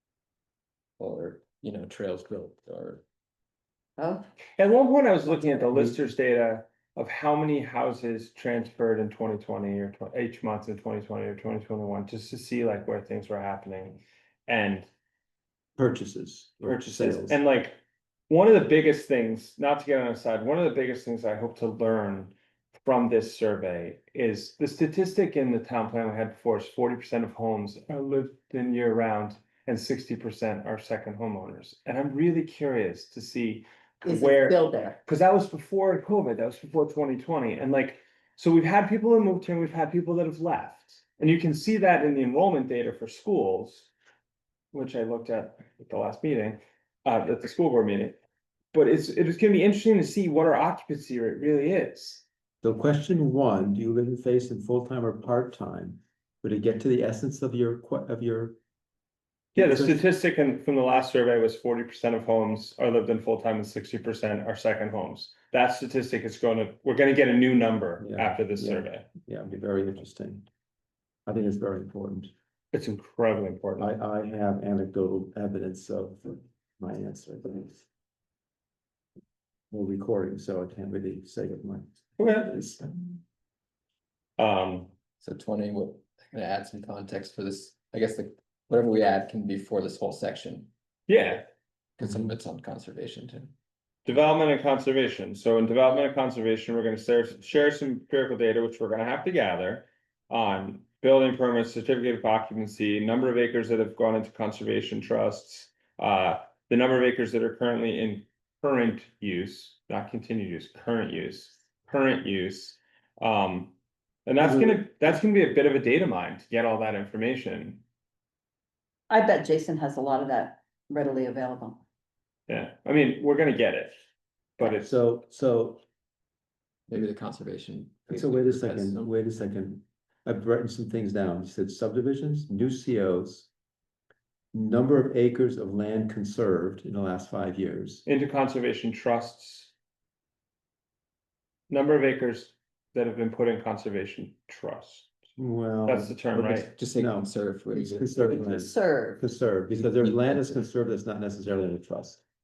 Or, you know, trails built or. Oh, At one point, I was looking at the Mm-hmm. listers data of how many houses transferred in twenty twenty or tw- each month in twenty twenty or twenty twenty-one, just to see like where things were happening. And purchases. or purchases, sales. and like, one of the biggest things, not to get on a side, one of the biggest things I hope to learn. From this survey is the statistic in the town plan we had before is forty percent of homes are lived in year round. And sixty percent are second homeowners, and I'm really curious to see is it Where- still there? because that was before COVID, that was before twenty twenty, and like, so we've had people that moved here, and we've had people that have left. And you can see that in the enrollment data for schools, which I looked at at the last meeting, uh, at the school board meeting. But it's, it was gonna be interesting to see what our occupancy rate really is. So question one, do you live in face and full-time or part-time? But to get to the essence of your que- of your. Yeah, the Because- statistic in, from the last survey was forty percent of homes are lived in full-time and sixty percent are second homes. That statistic is gonna, we're gonna get a new number Yeah, after this yeah. survey. Yeah, it'd be very interesting. I think it's very important. It's incredibly important. I I have anecdotal evidence of my answer. but it's- We're recording, so I can't really say it much. Okay. Um, So twenty, we're gonna add some context for this, I guess the, whatever we add can be for this whole section, yeah, cause Mm-hmm. some of it's on conservation too. development and conservation. So in development and conservation, we're gonna share, share some empirical data, which we're gonna have to gather. On building permits, certificate of occupancy, number of acres that have gone into conservation trusts. Uh, the number of acres that are currently in current use, not continued use, current use, current use. Um, and that's gonna, that's gonna be a bit of a data mine to get all that information. I bet Jason has a lot of that readily available. Yeah, I mean, we're gonna get it. But it's, So so Maybe the conservation. So wait a Facebook has second, some- wait a second. I've written some things down. You said subdivisions, new COs. Number of acres of land conserved in the last five years. into conservation trusts. Number of acres that have been put in conservation trust. Well, That's the term, right? Just say No. conserve. would it's be- conserved land, Serve. conserved, because there's land is conserved that's not necessarily in a trust.